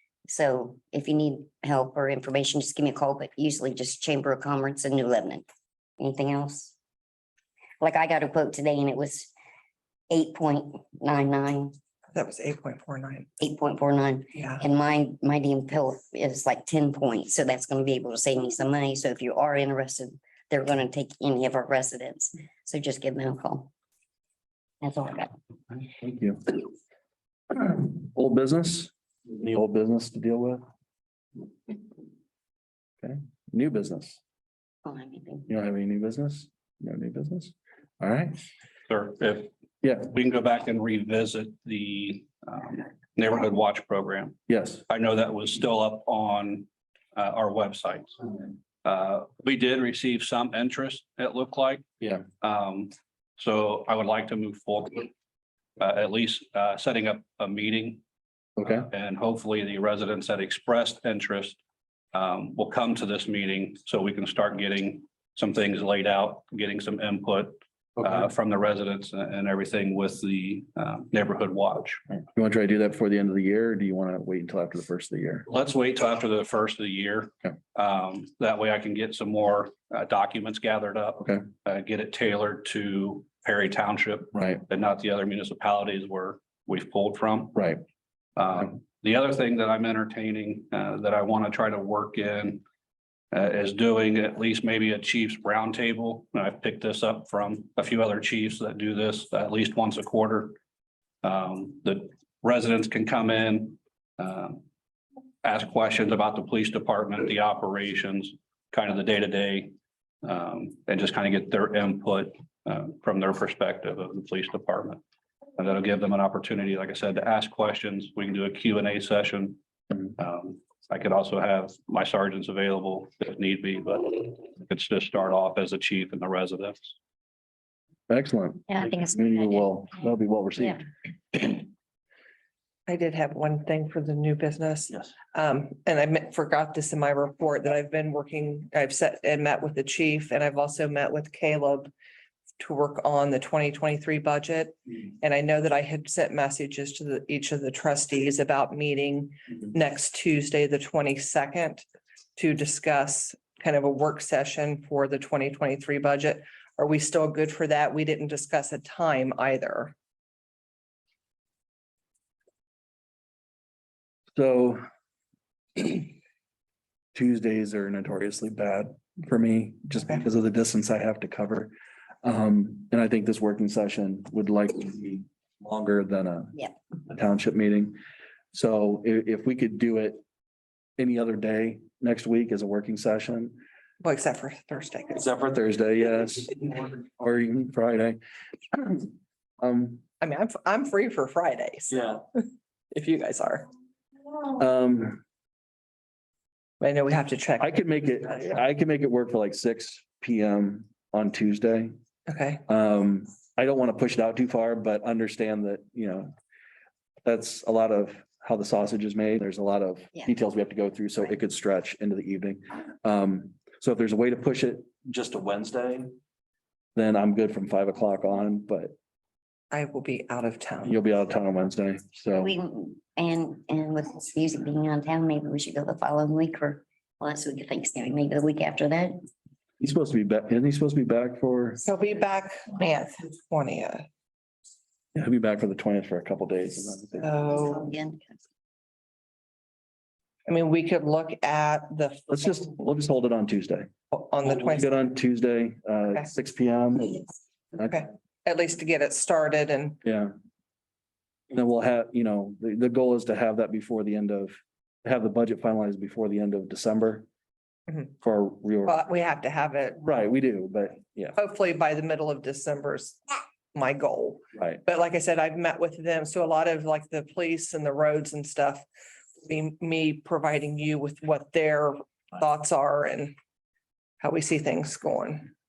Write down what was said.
So if you need help or information, just give me a call, but usually just Chamber of Commerce in New Lebanon. Anything else? Like I got a quote today and it was eight point nine nine, That was eight point four nine. eight point four nine. Yeah. And my, my DM pill is like ten points, so that's gonna be able to save me some money. So if you are interested, they're gonna take any of our residents, so just give them a call. That's all I got. Thank you. Old business, any old business to deal with? Okay, new business. I don't have anything. You don't have any new business? No new business? All right, Sir, if yeah, we can go back and revisit the um, Neighborhood Watch Program. yes, I know that was still up on uh, our website. Uh, We did receive some interest, it looked like. Yeah. Um, So I would like to move forward, uh, at least uh, setting up a meeting. okay, And hopefully the residents that expressed interest um, will come to this meeting so we can start getting some things laid out, getting some input uh, okay. from the residents a- and everything with the uh, neighborhood watch. You want to try to do that before the end of the year, or do you want to wait until after the first of the year? Let's wait till after the first of the year. Okay. Um, That way I can get some more uh, documents gathered up. Okay. uh, Get it tailored to Perry Township Right, and not the other municipalities where we've pulled from. right, Um, The other thing that I'm entertaining uh, that I want to try to work in uh, is doing at least maybe a chief's roundtable. And I've picked this up from a few other chiefs that do this at least once a quarter. Um, The residents can come in, um, ask questions about the police department, the operations, kind of the day-to-day, um, and just kind of get their input uh, from their perspective of the police department. And that'll give them an opportunity, like I said, to ask questions. We can do a Q and A session. Mhm. Um, I could also have my sergeants available if need be, but it's just start off as a chief and the residents. excellent. Yeah, I think it's. Community will, that'll be well received. I did have one thing for the new business. Yes. Um, and I meant- forgot this in my report that I've been working, I've set and met with the chief and I've also met with Caleb to work on the twenty twenty-three budget. And I know that I had sent messages to the, each of the trustees about meeting Mhm. next Tuesday, the twenty-second to discuss kind of a work session for the twenty twenty-three budget. Are we still good for that? We didn't discuss a time either. So Tuesdays are notoriously bad for me, just because of the distance I have to cover. Um, and I think this working session would likely be longer than a Yeah. a township meeting. So i- if we could do it any other day next week as a working session, Well, except for Thursday. 'cause- except for Thursday, yes, or even Friday. Um, I mean, I'm, f- I'm free for Fridays. Yeah. If you guys are, um, I know we have to check. I could make it, I could make it work for like six P M on Tuesday. Okay, Um, I don't want to push it out too far, but understand that, you know, that's a lot of how the sausage is made. There's a lot of Yeah. details we have to go through, so it could stretch into the evening. Um, so if there's a way to push it just to Wednesday, then I'm good from five o'clock on, but I will be out of town. you'll be out of town on Wednesday, so. We, and, and with this music being out of town, maybe we should go the following week or last week of Thanksgiving, maybe the week after that. He's supposed to be back, isn't he supposed to be back for, So be back, man, twentieth. yeah, he'll be back for the twentieth for a couple days. and then- So, Again, I mean, we could look at the, Let's just, we'll just hold it on Tuesday. on the We'll twenty, Good on Tuesday, uh, Okay. six P M. okay, at least to get it started and, Yeah. And then we'll have, you know, the, the goal is to have that before the end of, have the budget finalized before the end of December. Mhm. For real, but we have to have it right, we do, but yeah, hopefully by the middle of December's my goal. right, But like I said, I've met with them, so a lot of like the police and the roads and stuff. Be me providing you with what their thoughts are and how we see things going.